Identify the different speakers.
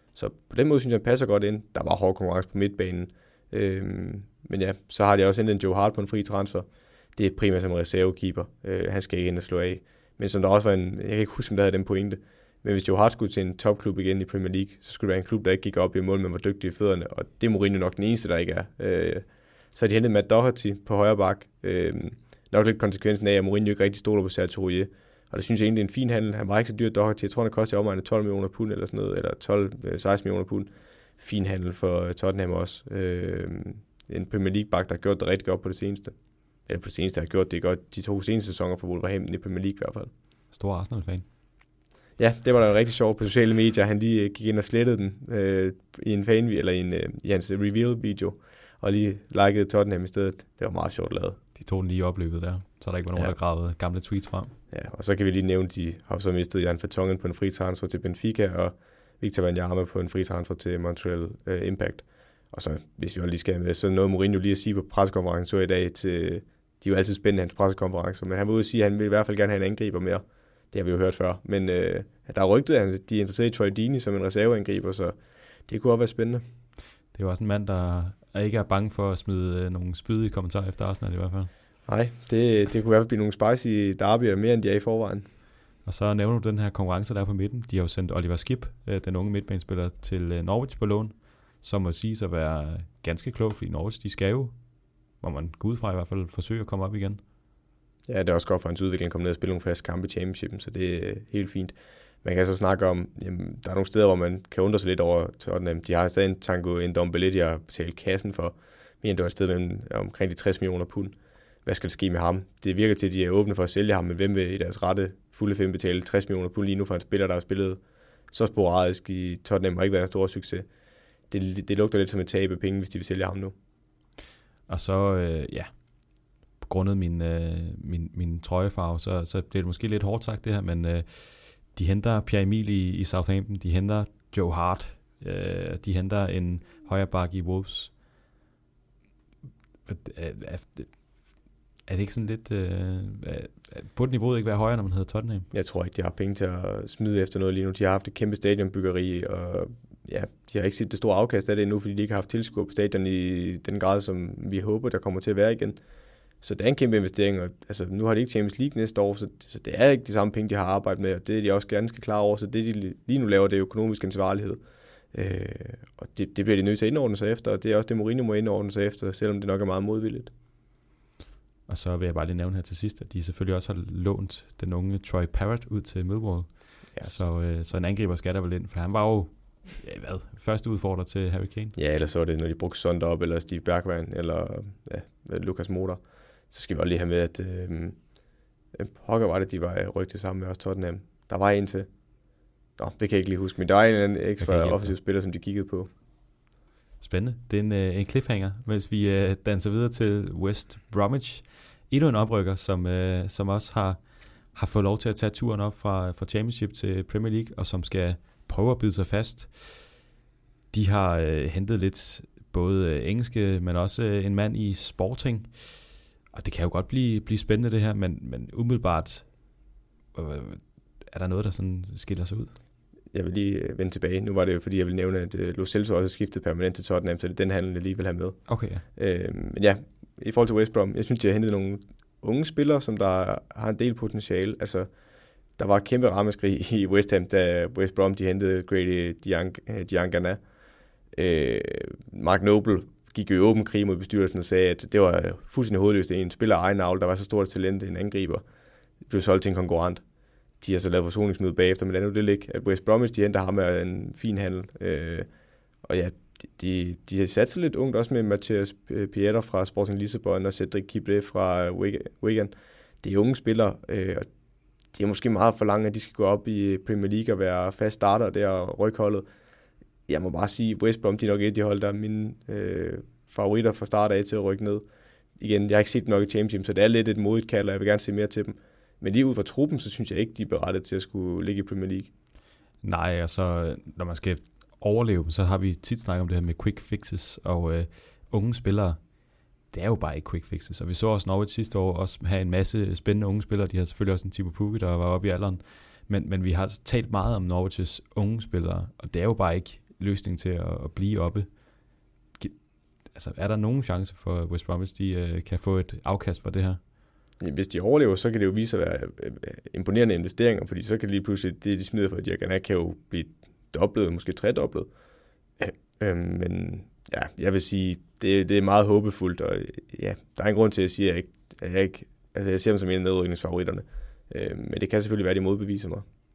Speaker 1: Så på den måde synes jeg, han passer godt ind. Der var hård konkurrence på midtbanen. Øh, men ja, så har de også hentet en Joe Hart på en fri transfer. Det er primært som reservekeeper. Øh, han skal ikke ind og slå af. Men som der også var en, jeg kan ikke huske, om der havde den pointe, men hvis Joe Hart skulle til en topklub igen i Premier League, så skulle det være en klub, der ikke gik op i mål, men var dygtig i fødderne, og det er Mourinho nok den eneste, der ikke er. Øh, så har de hentet Matt Doherty på højre bak. Øh, nok lidt konsekvensen af, at Mourinho ikke rigtig stoler på Sergio Og det synes jeg egentlig er en fin handel. Han var ikke så dyr Doherty. Jeg tror, han kostede omegnet 12 millioner pund eller sådan noget, eller 12-16 øh, millioner pund. Fin handel for øh, Tottenham også. Øh, en Premier League bak, der har gjort det rigtig godt på det seneste. Eller på det seneste har gjort det godt de to seneste sæsoner for Wolverhampton i Premier League i hvert fald.
Speaker 2: Stor Arsenal-fan.
Speaker 1: Ja, det var da rigtig sjovt på sociale medier. Han lige gik ind og slettede den øh, i en fan eller i, en, øh, i hans reveal-video, og lige likede Tottenham i stedet. Det var meget sjovt lavet.
Speaker 2: De tog den lige i opløbet der, så der ikke var nogen, ja. der gravede gamle tweets frem.
Speaker 1: Ja, og så kan vi lige nævne, at de har så mistet Jan Vertongen på en fri transfer til Benfica, og Victor Wanyama på en fri transfer til Montreal øh, Impact. Og så, hvis vi også lige skal med, så noget Mourinho lige at sige på pressekonferencen så i dag til, de er jo altid spændende, hans pressekonferencer, men han var ude at sige, at han vil i hvert fald gerne have en angriber mere. Det har vi jo hørt før. Men øh, der er rygtet, at de er interesseret i Troy Deeney som en reserveangriber, så det kunne også være spændende.
Speaker 2: Det er jo også en mand, der ikke er bange for at smide øh, nogle spydige kommentarer efter Arsenal i hvert fald.
Speaker 1: Nej, det, det kunne i hvert fald blive nogle spicy derbyer mere, end de er i forvejen.
Speaker 2: Og så nævner du den her konkurrence, der er på midten. De har jo sendt Oliver Skip, øh, den unge midtbanespiller, til øh, Norwich på lån, som må sige at være ganske klog, fordi Norwich, de skal jo, hvor man gud ud fra i hvert fald, forsøge at komme op igen.
Speaker 1: Ja, det er også godt for hans udvikling at komme ned og spille nogle fast kampe i championshipen, så det er øh, helt fint. Man kan så snakke om, jamen, der er nogle steder, hvor man kan undre sig lidt over Tottenham. De har stadig en tango en Dombele, de har betalt kassen for. Men det var et sted mellem omkring de 60 millioner pund. Hvad skal der ske med ham? Det virker til, at de er åbne for at sælge ham, men hvem vil i deres rette fulde fem betale 60 millioner pund lige nu for en spiller, der har spillet så sporadisk i Tottenham, har ikke været en stor succes. Det, det lugter lidt som et tab af penge, hvis de vil sælge ham nu.
Speaker 2: Og så, øh, ja, grundet min, øh, min, min trøjefarve, så, så bliver det måske lidt hårdt sagt det her, men øh, de henter Pierre Emil i, i Southampton, de henter Joe Hart, øh, de henter en højre bak i Wolves. er det ikke sådan lidt... Øh, burde niveauet ikke være højere, når man hedder Tottenham?
Speaker 1: Jeg tror ikke, de har penge til at smide efter noget lige nu. De har haft et kæmpe stadionbyggeri, og ja, de har ikke set det store afkast af det endnu, fordi de ikke har haft tilskuer på stadion i den grad, som vi håber, der kommer til at være igen. Så det er en kæmpe investering, og altså, nu har de ikke Champions League næste år, så, så det er ikke de samme penge, de har arbejdet med, og det er de også ganske klar over, så det de lige nu laver, det er økonomisk ansvarlighed. Øh, og det, det bliver de nødt til at indordne sig efter, og det er også det, Mourinho må indordne sig efter, selvom det nok er meget modvilligt.
Speaker 2: Og så vil jeg bare lige nævne her til sidst, at de selvfølgelig også har lånt den unge Troy Parrott ud til Millwall. Ja. Så, øh, så en angriber skal der vel ind, for han var jo ja, hvad, første udfordrer til Harry Kane.
Speaker 1: Ja, eller så er det, når de brugte Sonder op, eller Steve Bergwijn, eller ja, Lukas Motor. Så skal vi også lige have med, at øh, Hokker var det, de var rygtet sammen med os Tottenham. Der var en til. Nå, det kan jeg ikke lige huske, men der er en anden ekstra offensiv spiller, som de kiggede på.
Speaker 2: Spændende. Det er en, øh, en cliffhanger, mens vi øh, danser videre til West Bromwich. Endnu en oprykker, som, øh, som også har, har fået lov til at tage turen op fra, fra Championship til Premier League, og som skal prøve at bide sig fast. De har øh, hentet lidt både øh, engelske, men også øh, en mand i Sporting. Og det kan jo godt blive, blive spændende det her, men, men umiddelbart øh, er der noget, der sådan skiller sig ud?
Speaker 1: jeg vil lige øh, vende tilbage. Nu var det jo, fordi jeg vil nævne, at uh, Lo Celso også har skiftet permanent til Tottenham, så det er den handel, jeg lige vil have med.
Speaker 2: Okay,
Speaker 1: ja. Øh, men ja, i forhold til West Brom, jeg synes, de har hentet nogle unge spillere, som der har en del potentiale. Altså, der var et kæmpe rammeskrig i West Ham, da West Brom de hentede Grady Diangana. Eh, øh, eh, Mark Noble gik jo i åben krig mod bestyrelsen og sagde, at det var eh, fuldstændig hovedløst. at En spiller egen avl, der var så stort talent, en angriber, blev solgt til en konkurrent de har så lavet forsoningsmøde bagefter, men lad nu det ligge. At West Bromwich, de henter ham med en fin handel. Øh, og ja, de, de, de har sat sig lidt ungt, også med Mathias Pieter fra Sporting Lissabon og Cedric Kibre fra Wigan. Det er unge spillere, øh, og det er måske meget for langt, at de skal gå op i Premier League og være fast starter der og rygholdet. Jeg må bare sige, West Brom, de er nok et af de hold, der er mine øh, favoritter fra start af til at rykke ned. Igen, jeg har ikke set dem nok i Championship, så det er lidt et modigt kald, og jeg vil gerne se mere til dem. Men lige ud fra truppen, så synes jeg ikke, de er berettet til at skulle ligge i Premier League.
Speaker 2: Nej, altså når man skal overleve, så har vi tit snakket om det her med quick fixes, og øh, unge spillere, det er jo bare ikke quick fixes. Og vi så også Norwich sidste år også have en masse spændende unge spillere. De har selvfølgelig også en type Pukki, der var oppe i alderen. Men, men vi har altså talt meget om Norwich's unge spillere, og det er jo bare ikke løsning til at, at blive oppe. Altså, er der nogen chance for, at West Bromwich de, øh, kan få et afkast fra det her?
Speaker 1: hvis de overlever, så kan det jo vise sig at være øh, imponerende investeringer, fordi så kan lige pludselig, det de smider for Diagana, kan jo blive dobblet, måske tredoblet. Øh, men ja, jeg vil sige, det, det er meget håbefuldt, og ja, der er en grund til, at jeg siger, at jeg ikke, at jeg, ikke altså jeg ser dem som en af nedrykningsfavoritterne. Øh, men det kan selvfølgelig være, at de modbeviser mig.